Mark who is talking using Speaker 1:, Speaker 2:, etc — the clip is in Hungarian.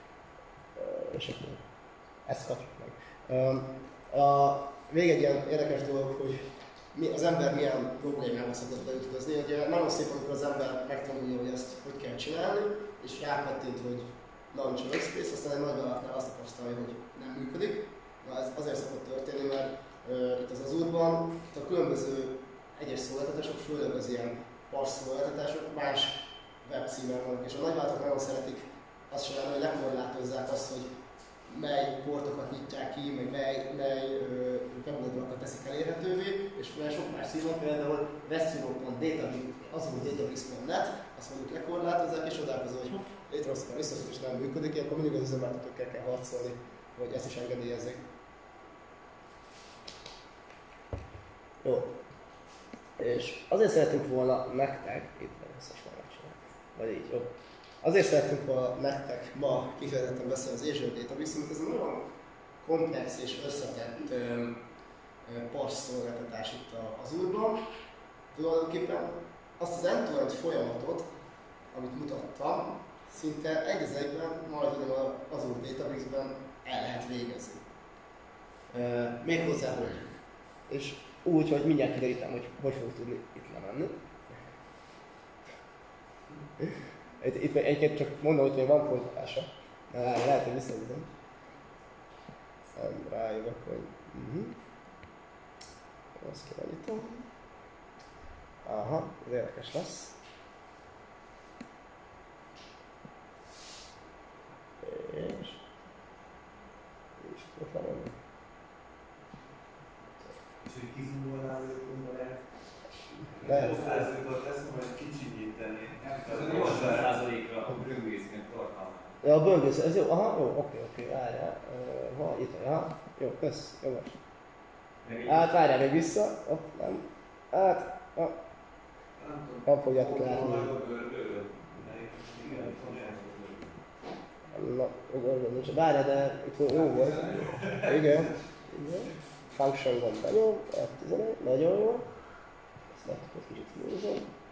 Speaker 1: És akkor ezt kapjuk meg. A, még egy ilyen érdekes dolog, hogy mi, az ember milyen problémába szokott beütközni. Ugye nagyon szép, amikor az ember megtanulja, hogy ezt hogy kell csinálni, és rákattint, hogy launch workspace, aztán egy nagy vállalatnál azt tapasztalja, hogy nem működik. Na ez azért szokott történni, mert uh, itt az Azure-ban a különböző egyes szolgáltatások, főleg az ilyen PAS szolgáltatások más webcímen vannak, és a nagyvállalatok nagyon szeretik azt csinálni, hogy lekorlátozzák azt, hogy mely portokat nyitják ki, meg mely, mely weboldalakat teszik elérhetővé, és olyan sok más színon, például webszínok.database, azon database.net, azt mondjuk lekorlátozzák, és csodálkozó, hogy létrehoztak a resource és nem működik, akkor mindig az üzemeltetőkkel kell harcolni, hogy ezt is engedélyezzék. Jó. És azért szeretünk volna nektek, itt meg összes vagy így, jó. Azért szeretünk volna nektek ma kifejezetten beszélni az Azure Database, mert ez egy nagyon komplex és összetett parsz szolgáltatás itt az úrban. Tulajdonképpen azt az end-to-end folyamatot, amit mutattam, szinte egy az egyben, majdnem az úr database-ben el lehet végezni. Még hozzá, hogy. És úgy, hogy mindjárt kiderítem, hogy hogy fogok tudni itt lemenni. Itt, itt egyébként csak mondom, hogy még van folytatása. Lehet, hogy visszaütöm. Aztán rájövök, hogy... Uh-huh. Azt kirányítom. Aha, ez érdekes lesz. És... És ott lemenni.
Speaker 2: És hogy kizumolnál őket,
Speaker 1: Lehet.
Speaker 2: Százalékot lesz, majd kicsinyíteni.
Speaker 3: Ez 80%-ra a bővészként tartalmaz.
Speaker 1: Ja, a böngész, ez jó, aha, jó, oké, oké, várjál. Uh, ha, itt van, aha, jó, kösz, jó most. Hát várjál még vissza, hopp, nem. Hát, ah, nem fogjátok látni.
Speaker 2: Meg a bőrlő. Igen,
Speaker 1: Na, de jó volt. Igen. Igen. Function van benyom, F11, nagyon jó. Ezt lehet, hogy kicsit nézem.